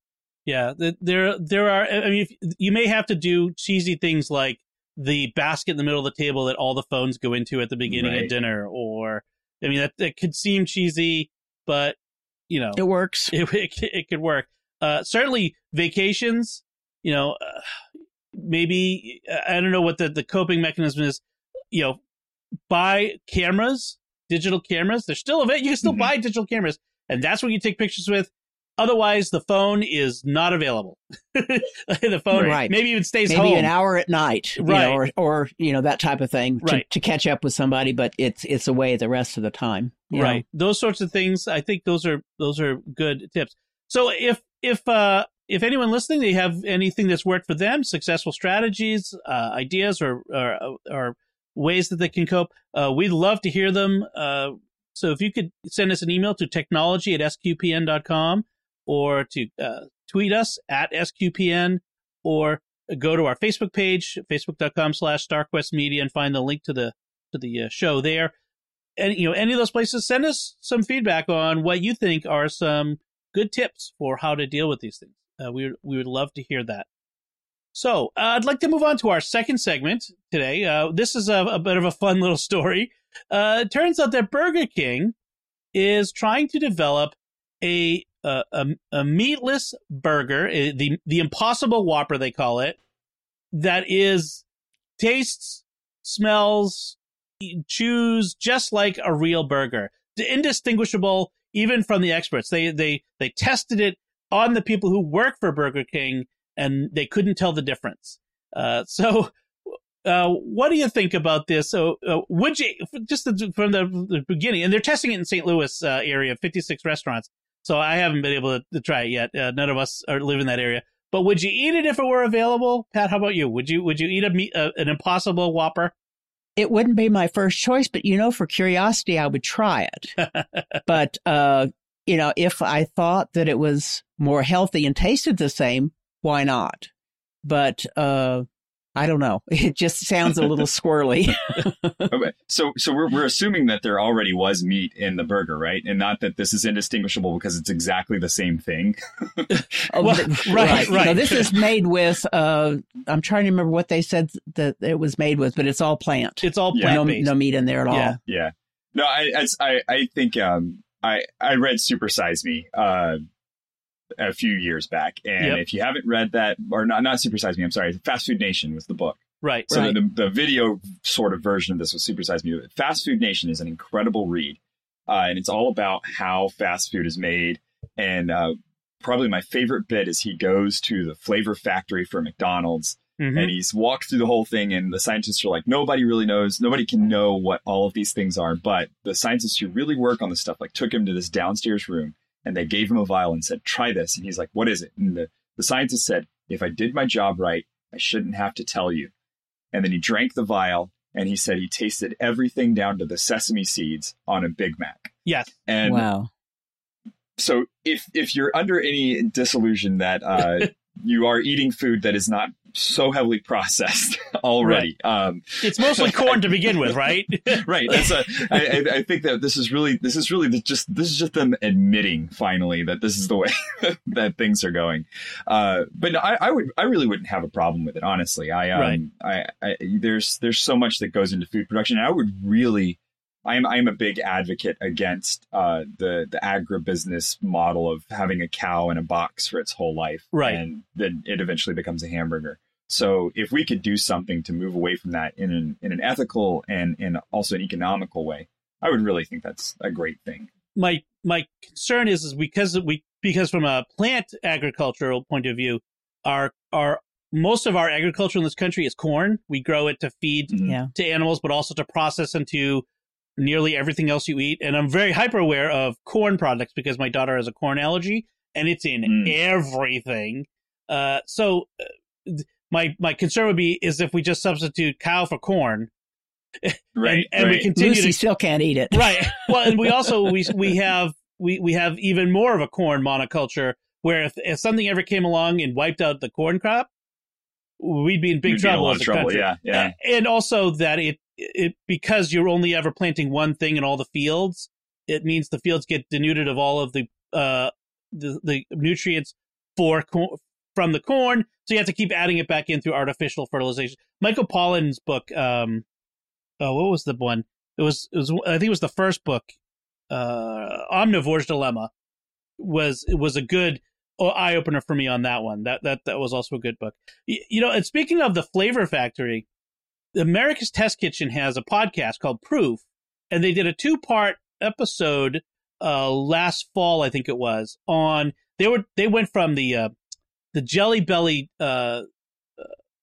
Yeah there there are i mean you may have to do cheesy things like the basket in the middle of the table that all the phones go into at the beginning right. of dinner or i mean that, that could seem cheesy but you know. It works. It, it, it could work uh, certainly vacations, you know, uh, maybe I don't know what the, the coping mechanism is. You know, buy cameras, digital cameras. They're still available. You can still mm-hmm. buy digital cameras, and that's what you take pictures with. Otherwise, the phone is not available. the phone right. maybe even stays maybe home. an hour at night, right? Know, or, or you know that type of thing to, right. to catch up with somebody, but it's it's away the rest of the time. Right. Know? Those sorts of things. I think those are those are good tips. So if if uh, if anyone listening, they have anything that's worked for them, successful strategies, uh, ideas, or, or, or ways that they can cope, uh, we'd love to hear them. Uh, so if you could send us an email to technology at sqpn.com or to uh, tweet us at SQPN or go to our Facebook page, facebook.com slash StarQuest Media, and find the link to the to the uh, show there. And you know, any of those places, send us some feedback on what you think are some good tips for how to deal with these things. Uh, we we would love to hear that. So uh, I'd like to move on to our second segment today. Uh, this is a, a, bit of a fun little story. Uh, it turns out that Burger King is trying to develop a a, a meatless burger, the the Impossible Whopper they call it, that is tastes, smells, chews just like a real burger, The indistinguishable even from the experts. They they they tested it on the people who work for Burger King, and they couldn't tell the difference. Uh, so. Uh, what do you think about this? So, uh, would you just from the, the, beginning? And they're testing it in St. Louis uh, area, 56 restaurants. So I haven't been able to, to try it yet. Uh, none of us are live in that area. But would you eat it if it were available, Pat? How about you? Would you would you eat a meat, uh, an Impossible Whopper? It wouldn't be my first choice, but you know, for curiosity, I would try it. but uh, you know, if I thought that it was more healthy and tasted the same, why not? But uh, I don't know. It just sounds a little squirrely. okay. So, so we're, we're assuming that there already was meat in the burger, right? And not that this is indistinguishable because it's exactly the same thing. oh, well, right, right. No, this is made with, uh, I'm trying to remember what they said that it was made with, but it's all plant. It's all plant. No, no, meat in there at all. Yeah. Yeah. No, I, I, I think, um, I, I read Super Size Me, uh, a few years back. And yep. if you haven't read that, or not, not Super Size Me, I'm sorry, Fast Food Nation was the book. Right. So right. The, the video sort of version of this was Super Size Me. Fast Food Nation is an incredible read. Uh, and it's all about how fast food is made. And uh, probably my favorite bit is he goes to the flavor factory for McDonald's mm-hmm. and he's walked through the whole thing. And the scientists are like, nobody really knows, nobody can know what all of these things are. But the scientists who really work on this stuff, like, took him to this downstairs room and they gave him a vial and said, try this. And he's like, what is it? And the, the scientist said, if I did my job right, I shouldn't have to tell you. And then he drank the vial and he said he tasted everything down to the sesame seeds on a Big Mac. Yes. And wow. So if if you're under any disillusion that uh, you are eating food that is not so heavily processed already. Right. Um, it's mostly corn to begin with, right? right. That's a, I, I think that this is really, this is really just, this is just them admitting finally that this is the way that things are going. Uh, but no, I, I, would, I really wouldn't have a problem with it, honestly. I, um, right. I, I, there's, there's so much that goes into food production. I would really, I'm I'm a big advocate against uh, the the agribusiness model of having a cow in a box for its whole life, right? And then it eventually becomes a hamburger. So if we could do something to move away from that in an in an ethical and and also an economical way, I would really think that's a great thing. My my concern is is because we because from a plant agricultural point of view, our our most of our agriculture in this country is corn. We grow it to feed mm-hmm. to animals, but also to process into nearly everything else you eat. And I'm very hyper aware of corn products because my daughter has a corn allergy and it's in mm. everything. Uh, so uh, my my concern would be is if we just substitute cow for corn. Right, and, and right. we continue Lucy to still can't eat it. Right. Well, and we also we we have we we have even more of a corn monoculture where if, if something ever came along and wiped out the corn crop, we'd be in big we'd trouble as a trouble, country. Yeah, yeah. And also that it it because you're only ever planting one thing in all the fields, it means the fields get denuded of all of the uh the, the nutrients for co- from the corn, so you have to keep adding it back in through artificial fertilization. Michael Pollan's book, um, oh, what was the one? It was it was I think it was the first book, uh, Omnivore's Dilemma, was it was a good eye opener for me on that one. That that that was also a good book. You, you know, and speaking of the Flavor Factory, America's Test Kitchen has a podcast called Proof, and they did a two part episode uh, last fall, I think it was, on they were they went from the uh, the Jelly Belly uh, uh,